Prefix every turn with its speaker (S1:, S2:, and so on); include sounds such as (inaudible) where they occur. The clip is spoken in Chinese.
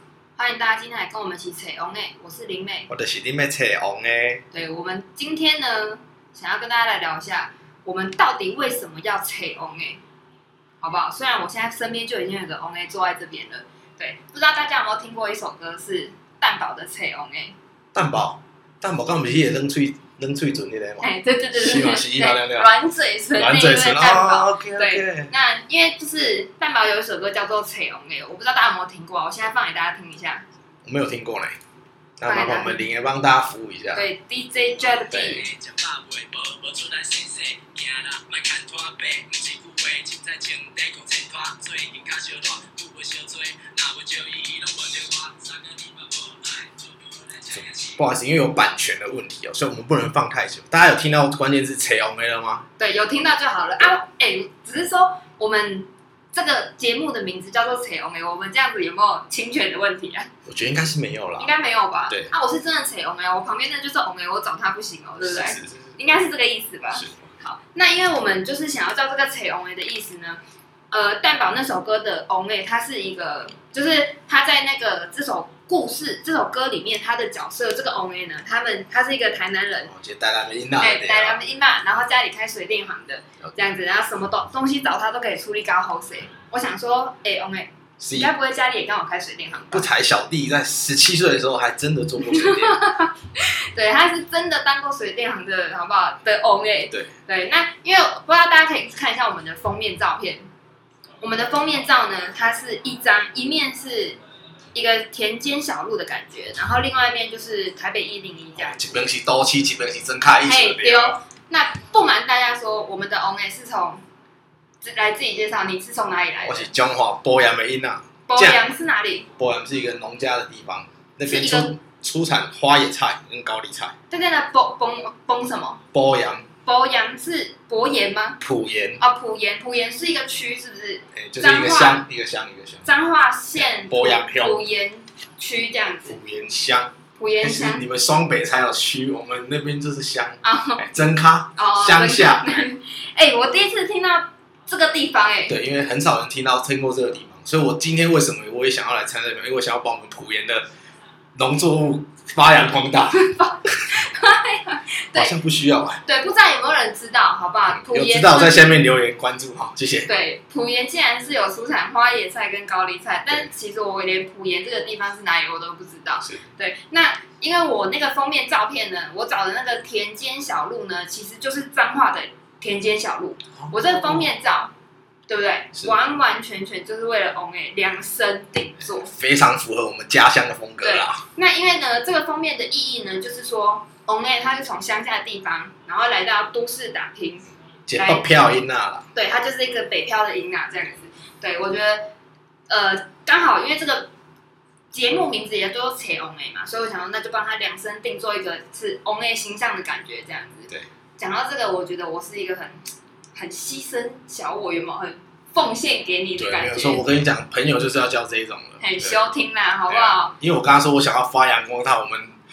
S1: 欢迎大家今天来跟我们一起扯红诶，我是林美。
S2: 我就是恁要找王的。
S1: 对我们今天呢，想要跟大家来聊一下，我们到底为什么要扯红诶，好不好？虽然我现在身边就已经有个红诶坐在这边了，对，不知道大家有没有听过一首歌是蛋堡的扯红诶？
S2: 蛋堡，蛋堡刚不是迄个冷水冷水唇迄个嘛？
S1: 哎，对对对
S2: 是
S1: 对
S2: 嘛
S1: 对，
S2: 是一条两条
S1: 对软嘴唇哎那
S2: 软
S1: 一
S2: 嘴
S1: 位
S2: 唇
S1: 蛋堡。
S2: 啊，OK
S1: 对
S2: OK。
S1: 那因为就是蛋堡有一首歌叫做《彩虹》哎，我不知道大家有没有听过啊，我现在放给大家听一下。
S2: 我没有听过呢，那麻烦我们林爷帮大家服务一下。
S1: 对，DJ j a d y
S2: 对
S3: 食饱袂无，无出来洗洗，行啦，莫牵拖白，毋是句话，凊彩穿短裤穿拖，做人较小热，久无相做，若无招伊，伊拢无着我，三个你嘛无爱，做无来吃也是。
S2: 不好意思，因为有版权的问题哦，所以我们不能放太久。大家有听到关键字“扯红 A” 了吗？
S1: 对，有听到就好了啊。哎、只是说我们这个节目的名字叫做《彩虹》哎，我们这样子有没有侵权的问题啊？
S2: 我觉得应该是没有啦
S1: 应。该没有吧？
S2: 对
S1: 啊，我是真的彩虹哎，我旁边那就是红哎，我找他不行哦，对不对？
S2: 是是是是
S1: 应该是这个意思吧？
S2: 是哦
S1: 好，那因为我们就是想要照这个“彩虹 A” 的意思呢，呃，蛋堡那首歌的 “on A” 它是一个，就是他在那个这首故事、这首歌里面他的角色这个 “on A” 呢，他们他是一个台南人，
S2: 我觉得大啊家没听到
S1: 对，台
S2: 的
S1: 南一嘛，然后家里开水电行的这样子，然后什么东东西找他都可以处理搞好谁。我想说，哎、o n A，
S2: 是
S1: 你该不会家里也刚好开水电行吧
S2: 不？才小弟在十七岁的时候还真的做过水
S1: (laughs)
S2: 电，
S1: 对，他是真的当过水电行的，好不好？的 on A，
S2: 对
S1: 对，那因为我不知道大家可以看一下我们的封面照片。我们的封面照呢，它是一张一面是一个田间小路的感觉，然后另外一面就是台北一零一这样子。
S2: 基本是刀妻，基本是睁开一
S1: 嘿，
S2: 手
S1: 对
S2: 的。
S1: 哦。那不瞒大家说，我们的 On A 是从自来自己介绍，你是从哪里来
S2: 我
S1: 的？
S2: 是中华波阳的音啊，
S1: 博阳是哪里？
S2: 波阳是一个农家的地方，那边
S1: 是一
S2: 出
S1: 个
S2: 出产花野菜跟高丽菜。
S1: 对对对，博崩崩什么？
S2: 波阳
S1: 博阳是博岩吗？
S2: 普盐，
S1: 啊、普盐，普盐是一个区，是不是？
S2: 哎、就是一个
S1: 彰
S2: 乡，一个乡，一个乡。
S1: 彰化县
S2: 博洋乡
S1: 普盐区这样子，
S2: 普盐乡，
S1: 普
S2: 但
S1: 盐
S2: 是
S1: 乡
S2: 你们双北才有区，我们那边就是乡。
S1: 啊
S2: 哎真咖，
S1: 哦，
S2: 乡下
S1: 对。对对 (laughs) 哎、我第一次听到这个地方、哎，
S2: 对，因为很少人听到听过这个地方，所以我今天为什么我也想要来参加这个，因为我想要把我们普盐的农作物发扬光
S1: (laughs)
S2: 大。
S1: 对
S2: 好像不需要吧？
S1: 对，不知道有没有人知道，好不好？普
S2: 有
S1: 盐
S2: 知道在下面留言关注哈，谢谢。
S1: 对，浦沿竟然是有出产花椰菜跟高丽菜，但其实我连浦沿这个地方是哪里我都不知道。
S2: 是
S1: 对，那因为我那个封面照片呢，我找的那个田间小路呢，其实就是彰化的田间小路。我这个封面照，对不对？
S2: 哦是
S1: 完完全全就是为了 on 诶量身定做。
S2: 非常符合我们家乡的风格啦。
S1: 那因为呢，这个封面的意义呢，就是说 on 诶它是从乡下的地方，然后来到都市打拼，
S2: 解北漂音啊啦，
S1: 对，它就是一个北漂的音啊，这样子。对，我觉得呃，刚好因为这个节目名字也都是扯 on A 嘛，所以我想说那就帮他量身定做一个是 on A 形象的感觉，这样子。
S2: 对，
S1: 讲到这个，我觉得我是一个很很牺牲小我，有没有很奉献给你的
S2: 对，
S1: 感
S2: 没有错。我
S1: 觉？
S2: 跟你讲，朋友就是要交这一种的，
S1: 很
S2: 对啊
S1: 休听啦，好不好？
S2: 因为我刚刚说我想要发扬光大我们